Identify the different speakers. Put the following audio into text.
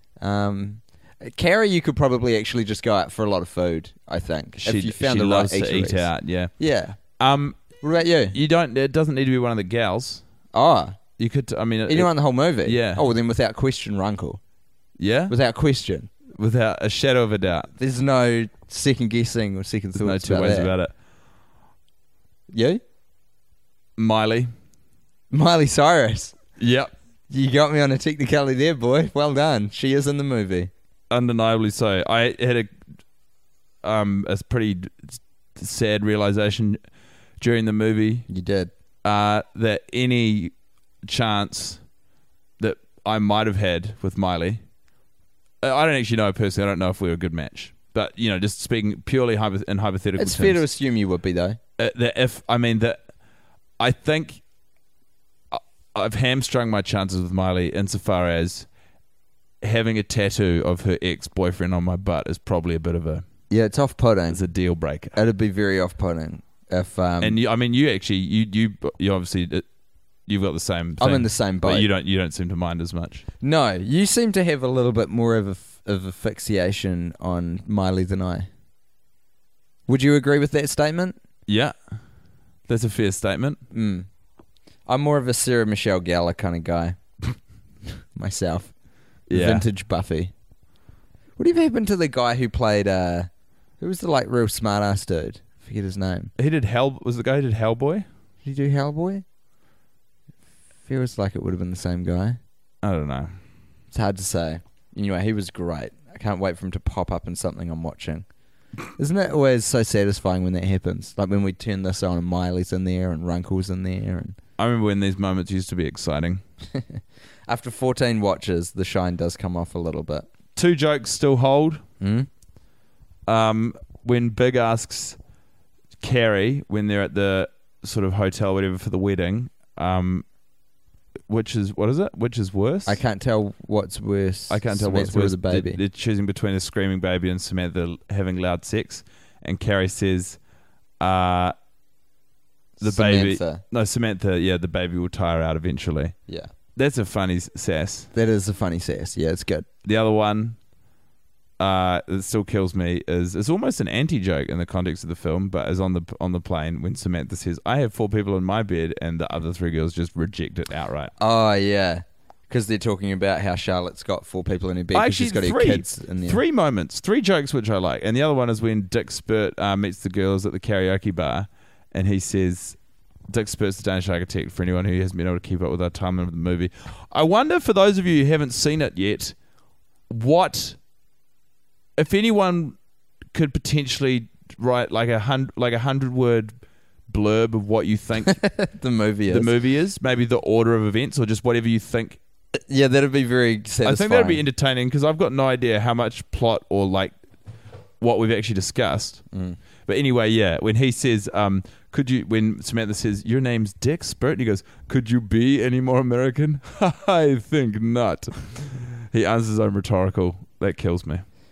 Speaker 1: Um, Carrie, you could probably actually just go out for a lot of food. I think if
Speaker 2: She'd-
Speaker 1: you found
Speaker 2: she
Speaker 1: the right
Speaker 2: loves to eat
Speaker 1: eateries.
Speaker 2: out. Yeah.
Speaker 1: Yeah.
Speaker 2: Um,
Speaker 1: What about you?
Speaker 2: you don't. It doesn't need to be one of the gals.
Speaker 1: Oh,
Speaker 2: You could. I mean, it-
Speaker 1: anyone in the whole movie?
Speaker 2: Yeah.
Speaker 1: Oh, well, then without question, Runkle.
Speaker 2: Yeah.
Speaker 1: Without question.
Speaker 2: without a shadow of a doubt.
Speaker 1: There's no second guessing or second
Speaker 2: There's no
Speaker 1: thoughts
Speaker 2: two
Speaker 1: about
Speaker 2: ways
Speaker 1: that.
Speaker 2: about it.
Speaker 1: You?
Speaker 2: Miley.
Speaker 1: Miley Cyrus.
Speaker 2: Yep.
Speaker 1: You got me on a technicality there, boy. Well done. She is in the movie.
Speaker 2: Undeniably so. I had a um a pretty d- sad realization during the movie
Speaker 1: You did.
Speaker 2: uh, that any chance that I might have had with Miley, I I don't actually know her personally. I don't know if we were a good match. But you know, just speaking purely hypo- in hypothetical
Speaker 1: It's
Speaker 2: terms,
Speaker 1: fair to assume you would be though.
Speaker 2: uh, that if I mean that I think I- I've hamstrung my chances with Miley insofar as having a tattoo of her ex boyfriend on my butt is probably a bit of a
Speaker 1: Yeah, it's off putting.
Speaker 2: is a deal breaker.
Speaker 1: It'd be very off putting if um
Speaker 2: and you, I mean, you actually you you you obviously uh, you've got the same.
Speaker 1: I'm
Speaker 2: thing,
Speaker 1: in the same
Speaker 2: But
Speaker 1: boat.
Speaker 2: you don't you don't seem to mind as much.
Speaker 1: No, you seem to have a little bit more of a f- of a fixation on Miley than I. Would you agree with that statement?
Speaker 2: Yeah, that's a fair statement.
Speaker 1: Mm. I'm more of a Sarah Michelle Gellar kind of guy myself.
Speaker 2: Yeah.
Speaker 1: Vintage Buffy. What even happened to the guy who played uh who was the like real smart ass dude? Forget his name.
Speaker 2: He did Hell. Was the guy who did Hellboy?
Speaker 1: Did he do Hellboy? Feels like it would have been the same guy.
Speaker 2: I don't know.
Speaker 1: It's hard to say. Anyway, he was great. I can't wait for him to pop up in something I'm watching. Isn't it always so satisfying when that happens? Like when we turn this on and Miley's in there and Runkle's in there. And
Speaker 2: I remember when these moments used to be exciting.
Speaker 1: after 14 watches, the shine does come off a little bit.
Speaker 2: Two jokes still hold.
Speaker 1: Mm?
Speaker 2: um, when Big asks Carrie when they're at the sort of hotel, whatever, for the wedding, um, which is what is it? Which is worse?
Speaker 1: I can't tell what's worse.
Speaker 2: I can't tell what's
Speaker 1: Samantha or
Speaker 2: worse.
Speaker 1: the baby.
Speaker 2: They're, they're choosing between a screaming baby and Samantha having loud sex, and Carrie says, uh, "The baby,
Speaker 1: Samantha.
Speaker 2: no Samantha, yeah, the baby will tire out eventually."
Speaker 1: Yeah.
Speaker 2: That's a funny s- sass.
Speaker 1: That is a funny sass. Yeah, it's good.
Speaker 2: The other one uh, that still kills me is it's almost an anti joke in the context of the film, but is on the on the plane when Samantha says, "I have four people in my bed," and the other three girls just reject it outright.
Speaker 1: Oh, yeah. Because they're talking about how Charlotte's got four people in her bed.
Speaker 2: I
Speaker 1: 'cause
Speaker 2: actually
Speaker 1: she's got
Speaker 2: three
Speaker 1: her kids in there.
Speaker 2: three moments, three jokes which I like, and the other one is when Dick Spurt uh, meets the girls at the karaoke bar, and he says. Dick Spurt's the Danish architect for anyone who hasn't been able to keep up with our time of the movie. I wonder for those of you who haven't seen it yet, what if anyone could potentially write like a hundred like a hundred word blurb of what you think
Speaker 1: The movie is.
Speaker 2: the movie is, maybe the order of events or just whatever you think.
Speaker 1: Yeah, that'd be very satisfying.
Speaker 2: I think that'd be entertaining because I've got no idea how much plot or like what we've actually discussed.
Speaker 1: Mm.
Speaker 2: But anyway, yeah, when he says, um, "Could you?" when Samantha says, "Your name's Dick Spurt," and he goes, "Could you be any more American?" I think not. he answers his own rhetorical. That kills me.